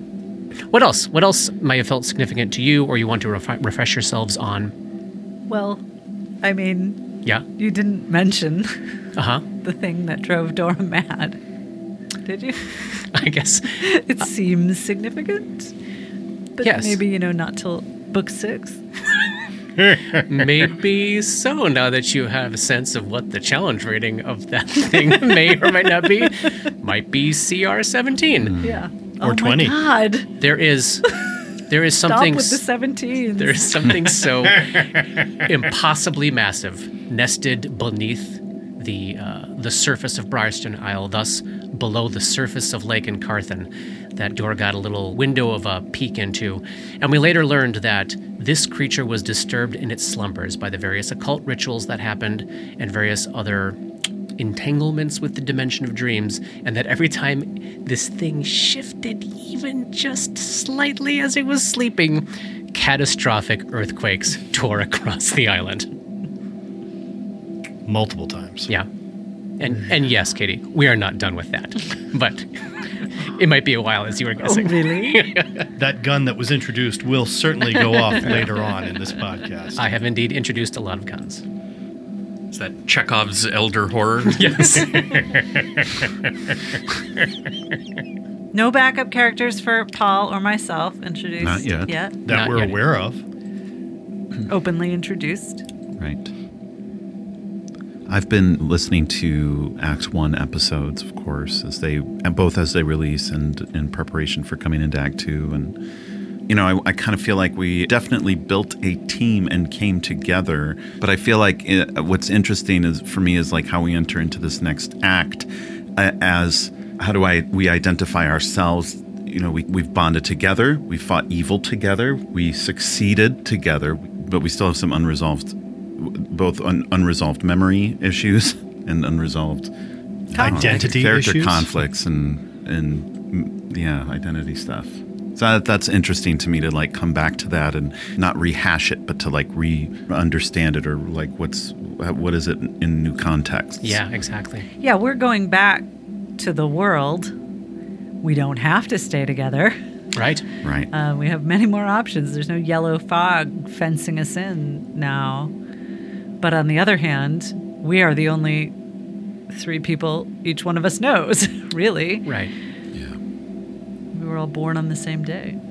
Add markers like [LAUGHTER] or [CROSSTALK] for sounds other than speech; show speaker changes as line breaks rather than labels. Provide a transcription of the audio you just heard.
What else what else might have felt significant to you or you want to refi- refresh yourselves on
Well, I mean,
yeah
you didn't mention
uh-huh [LAUGHS]
the thing that drove Dora [LAUGHS] mad. Did you? [LAUGHS]
i guess
It seems significant. But
Yes.
maybe, you know, not till book six.
Maybe so. Now that you have a sense of what the challenge rating of that thing may or might not be, might be CR seventeen.
Yeah.
Or
oh
20.
My God.
There is, there is [LAUGHS]
Stop
something.
with the 17.
there is something so [LAUGHS] impossibly massive nested beneath the uh, the surface of Briarstone Isle, thus below the surface of Lake Carthen, that Dora got a little window of a peek into. And we later learned that this creature was disturbed in its slumbers by the various occult rituals that happened and various other entanglements with the dimension of dreams, and that every time this thing shifted even just slightly as it was sleeping, catastrophic earthquakes tore across the island.
Multiple times.
Yeah. And and yes, Katie, we are not done with that. [LAUGHS] But it might be a while as you were oh, guessing.
really? [LAUGHS]
That gun that was introduced will certainly go off [LAUGHS] later on in this podcast.
I have indeed introduced a lot of guns.
Is that Chekhov's elder horror? [LAUGHS]
Yes.
no backup characters for Paul or myself introduced
Not yet.
Yet.
that
Not
we're
yet.
aware of.
Openly introduced.
Right. I've been listening to Act One episodes, of course, as they and both as they release and in preparation for coming into Act Two. And you know, I, I kind of feel like we definitely built a team and came together. But I feel like it, what's interesting is for me is like how we enter into this next act uh, as how do I we identify ourselves you know, we, we've bonded together, we fought evil together, we succeeded together, but we still have some unresolved, both un, unresolved memory issues [LAUGHS] and unresolved
Identity
character
issues?
conflicts and and mm, yeah, identity stuff. So that, that's interesting to me to like come back to that and not rehash it, but to like re understand it or like what's what is it in new context.
yeah, exactly.
Yeah, we're going back to the world. We don't have to stay together.
Right?
right.
Uh, we have many more options. There's no yellow fog fencing us in now. But on the other hand, we are the only three people each one of us knows, [LAUGHS] really.
Right.
Yeah.
We were all born on the same day.